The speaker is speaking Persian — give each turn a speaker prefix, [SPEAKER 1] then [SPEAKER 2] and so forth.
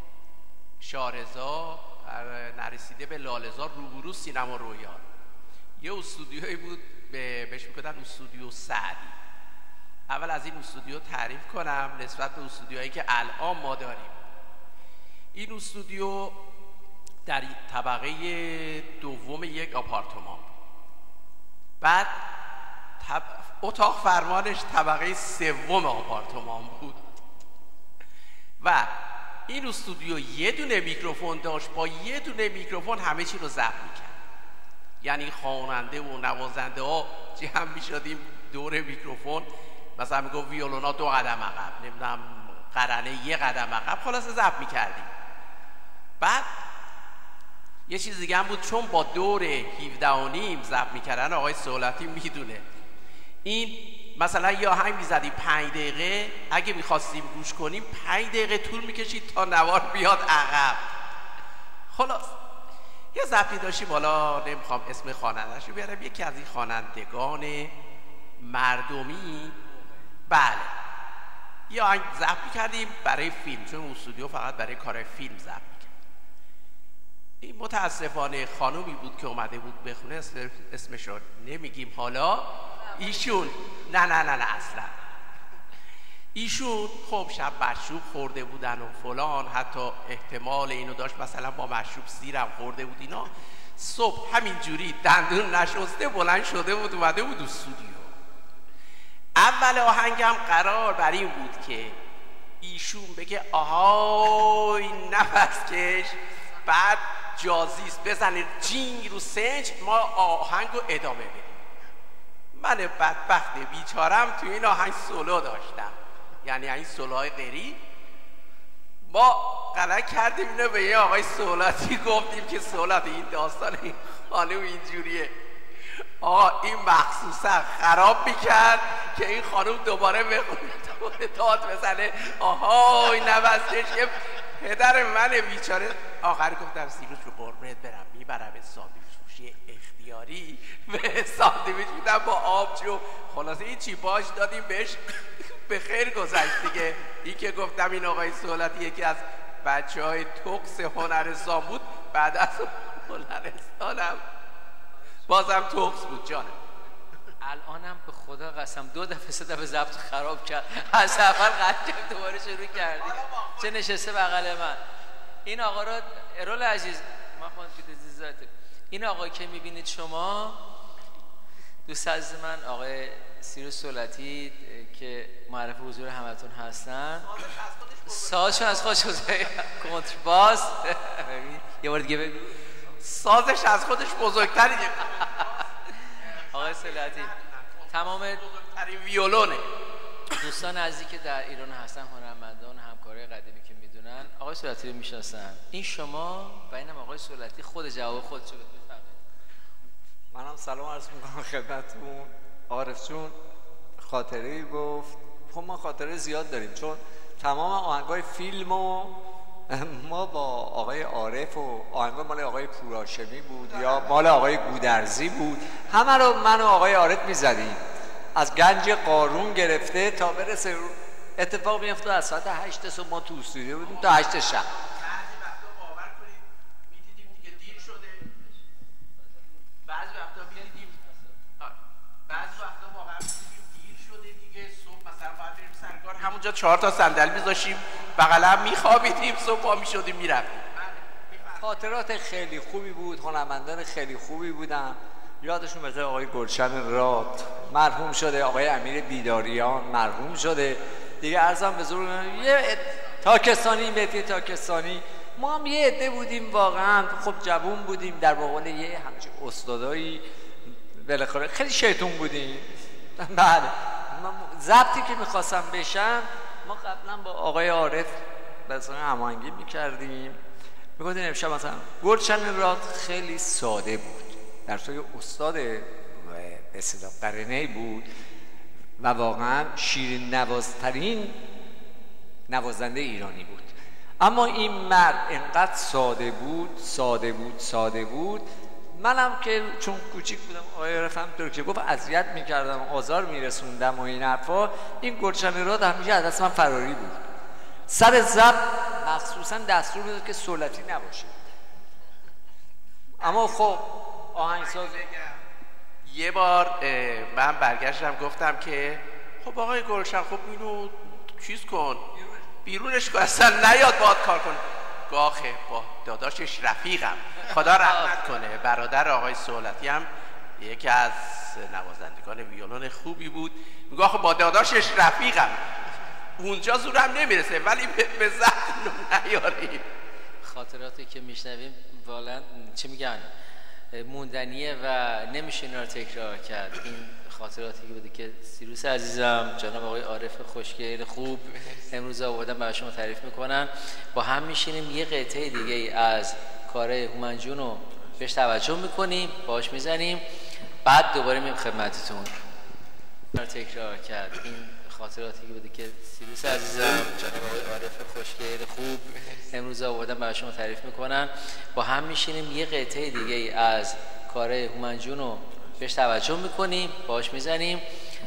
[SPEAKER 1] شارزا نرسیده به لالزار روبرو سینما رویان یه استودیویی بود به بهش می‌گفتن استودیو سعدی. اول از این استودیو تعریف کنم نسبت به استودیوهایی که الان ما داریم. این استودیو در طبقه دوم یک آپارتمان بعد اتاق فرمانش طبقه سوم آپارتمان بود. و این استودیو یه دونه میکروفون داشت با یه دونه میکروفون همه چی رو ضبط می‌کرد. یعنی خواننده و نوازنده ها جمع می‌شدیم؟ دور میکروفون. مثلا میگو ویولونا دو قدم عقب نمی‌دونم قرنه یه قدم عقب خلاص ضبط می‌کردیم. بعد یه چیز دیگه هم بود چون با دور 17 و نیم ضبط می‌کردن آقای سولتی می‌دونه. این مثلا یا همین می‌زدی پنج دقیقه اگه می‌خواستیم گوش کنیم پنج دقیقه طول می‌کشید تا نوار بیاد عقب. خلاص. یه ضبطی داشتیم حالا نمی‌خوام اسم خوانندهش رو بیارم یکی از این خوانندگان مردمی. بله. یا ضبط کردیم برای فیلم چون استودیو فقط برای کار فیلم ضبط این متاسفانه خانومی بود که اومده بود بخونه اسمش رو نمیگیم حالا. ایشون نه نه نه نه اصلا. ایشون خب شب مشروب خورده بودن و فلان حتی احتمال اینو داشت مثلا با مشروب سیرم خورده بود اینا. صبح همینجوری دندون نشسته بلند شده بود اومده بود استودیو. اول آهنگم قرار بر این بود که ایشون بگه آهای نفس کش بعد جازیست بزنه جینگ رو سنج ما آهنگ رو ادامه بدیم. من بدبخت بیچارم تو این آهنگ سولو داشتم. یعنی این سولوهای غیری ما غلط کردیم اینو به یه آقای سولاتی گفتیم که سولات این داستان این خانم اینجوریه. آقا این مخصوصا خراب می‌کرد که این خانم دوباره بخونه داد بزنه. آهای نوستش یه پدر من بیچاره. آخر گفتم سیروش رو قربونت برم. می‌برم سابی فروشی داری به ساندویچ میدم با آبجو. خلاصه این چی باش دادیم بهش. به خیر گذشت دیگه. این که گفتم این آقای سهولتی یکی از بچه های توکس هنرستان بود. بعد از هنرستانم بازم توکس بود جانم
[SPEAKER 2] الانم به خدا قسم دو دفعه سه دفعه ضبط خراب کرد. از اول قطع دوباره شروع کردی. چه نشسته بغل من؟ این آقا رو ارول عزیز. من خواهد این آقای که می‌بینید شما دوست عزیز من آقای سیروس سولتی که معرف حضور همتون هستن. سازشون از خودش کنتر باز یه بار دیگه بگو
[SPEAKER 1] سازش از خودش بزرگتری
[SPEAKER 2] آقای سولتی تمام
[SPEAKER 1] ویولونه.
[SPEAKER 2] دوستان عزیزی که در ایران هستن هنرمندان همکارای قدیمی که می‌دونن. آقای سولتی رو می‌شناسن. این شما و اینم آقای سولتی خود جواب خودشو
[SPEAKER 3] منم سلام عرض می‌کنم خدمتتون. عارف جون خاطره گفت. خب ما خاطره زیاد داریم چون تمام آهنگای فیلم و ما با آقای عارف و آهنگای مال آقای پوراشمی بود یا مال آقای گودرزی بود. همه رو من و آقای عارف می‌زدیم. از گنج قارون گرفته تا برسه اتفاق میفته از ساعت هشت صبح ما تو استودیو بودیم تا هشت شب.
[SPEAKER 1] همونجا چهار تا صندلی میذاشیم بغل هم میخوابیدیم صبح پا می‌شدیم می‌رفتیم.
[SPEAKER 3] خاطرات خیلی خوبی بود هنرمندان خیلی خوبی بودن. یادشون مثل آقای گلشن راد مرحوم شده آقای امیر بیداریان مرحوم شده. دیگه ارزم به زور یه تاکستانی مهدی تاکستانی ما هم یه عده بودیم واقعا. خب جوون بودیم در مقابل یه همچین استادایی. بالاخره خیلی شیطون بودیم. بله. ضبطی که می‌خواستم بشم ما قبلا با آقای عارف مثلا هماهنگی می‌کردیم. می‌گفتیم امشب مثلا گلچن راد خیلی ساده بود. در سوی استاد اصطلاح قرنه بود و واقعا شیرین نوازترین نوازنده ایرانی بود. اما این مرد انقدر ساده بود ساده بود ساده بود منم که چون کوچیک بودم آقای رفم که گفت اذیت می‌کردم آزار میرسوندم و این حرفا این گلشن را همیشه از دست من فراری بود. سر زب مخصوصا دستور می‌داد که سولتی نباشه. اما خب آهنگساز
[SPEAKER 1] یه بار من برگشتم گفتم که خب آقای گلشن خب اینو چیز کن بیرونش. کن اصلا نیاد باید کار کن گاخه با داداشش رفیقم. خدا رحمت کنه. برادر آقای سولتی هم یکی از نوازندگان ویولون خوبی بود. میگه آخه با داداشش رفیقم. اونجا زورم نمی‌رسه ولی به زهن نیاری
[SPEAKER 2] خاطراتی که میشنویم والا چه میگن؟ موندنیه و نمیشه اینا رو تکرار کرد. این خاطراتی که بوده که سیروس عزیزم جناب آقای عارف خوشگل خوب امروز آوردن برای شما تعریف می‌کنن. با هم میشینیم یه قطعه دیگه از کار هومنجون رو بهش توجه می‌کنیم باش می‌زنیم. بعد دوباره میم خدمتتون. تکرار کرد. این خاطراتی که بوده که سیروس عزیزم جناب آقای عارف خوشگل خوب امروز آوردن برای شما تعریف می‌کنن. با هم میشینیم یه قطعه دیگه از کار هومنجون رو بهش توجه می‌کنیم باش می‌زنیم.